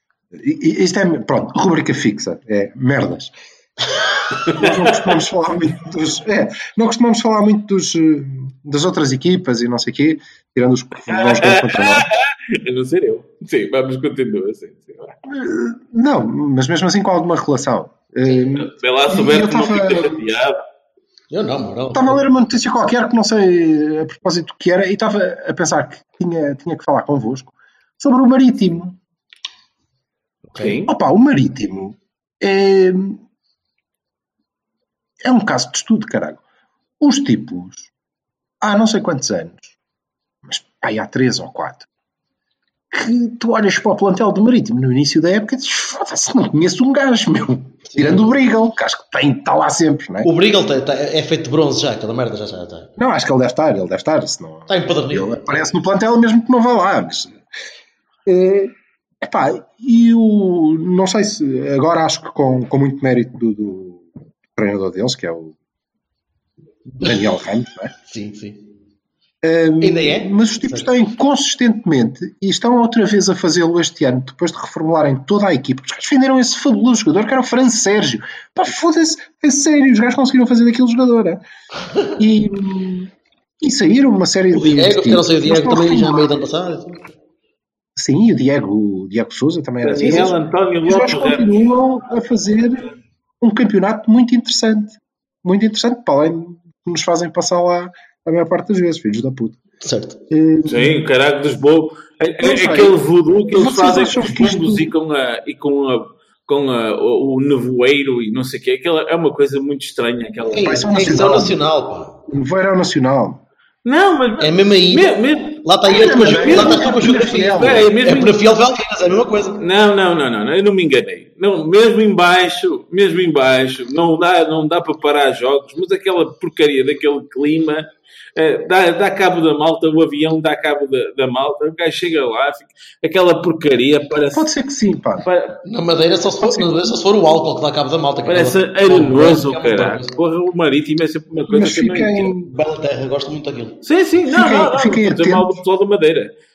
Isto é, pronto, rubrica fixa, é merdas. Nós não costumamos falar muito dos. É, não costumamos falar muito dos, eh, das outras equipas e não sei o quê, tirando os vão jogar contra nós. Eu não ser eu. Sim, vamos continuar assim. sim, vai. Não, mas mesmo assim com alguma relação. Eh, Vê lá, souber eu que não fica chateado. Eu não, moral. Estava a ler uma notícia qualquer que não sei a propósito do que era e estava a pensar que tinha, tinha que falar convosco sobre o Marítimo. Sim. Opa, o Marítimo é, é um caso de estudo, caralho. Os tipos, há não sei quantos anos, mas pá, aí há três ou quatro, que tu olhas para o plantel do Marítimo no início da época e dizes, foda-se, não conheço um gajo, meu. Tirando o Brigal, que acho que tem, está lá sempre, não é? O Brigal é feito de bronze já, aquela merda já já está. Não, acho que ele deve estar, ele deve estar, senão... Está empedernido. Ele aparece no plantel mesmo que não vá lá. Mas, é, epá, e o. Não sei se. Agora acho que com, com muito mérito do, do treinador deles, que é o Daniel Ramos, não é? Sim, sim. Um, Ainda é? Mas os tipos têm consistentemente e estão outra vez a fazê-lo este ano, depois de reformularem toda a equipa. Os gajos venderam esse fabuloso jogador que era o Fran Sérgio. Pá, foda-se, é sério, os gajos conseguiram fazer daquele jogador. é? E, e saíram uma série O de. Diego, que não sei, o Diego também já reformular. meio do ano passado. Sim, e o Diego, o Diego Souza também era desses. António E os gajos Lopes Ramos. continuam a fazer um campeonato muito interessante. Muito interessante, para além de que nos fazem passar lá a maior parte das vezes, filhos da puta. Certo. Eh, Sim, o caralho dos bobos. É, é- aquele voodoo que eles fazem com os pombos e com, a, e com, a, com a, o, o nevoeiro e não sei o quê. Aquela, é uma coisa muito estranha. Aquela... É, Vai ser um é questão nacional. nacional, pá. O Verão Nacional. Não, mas... É mesmo aí. Lá está com a ge- lá está tu com a é, geografia. é, mesmo- É para Fiel Valqueiras, é a mesma coisa. Não, não, não, não, não, eu não me enganei. Não, mesmo em baixo, mesmo em baixo, não dá, não dá para parar jogos, mas aquela porcaria daquele clima eh, dá, dá cabo da malta, o avião dá cabo da, da malta, o gajo chega lá, fica, aquela porcaria parece, Pode ser que sim, pá. pa- Na Madeira só se for, na Madeira só se for o álcool que dá cabo da malta. parece é uma- arenoso, é caralho. Porra, o marítimo é sempre uma coisa Mas que eu não entendo. fiquem. Bela terra, gosto muito daquilo. Sim, sim, não, Fiquem- não, não, fiquem não, mal do atentos. pessoal da Madeira.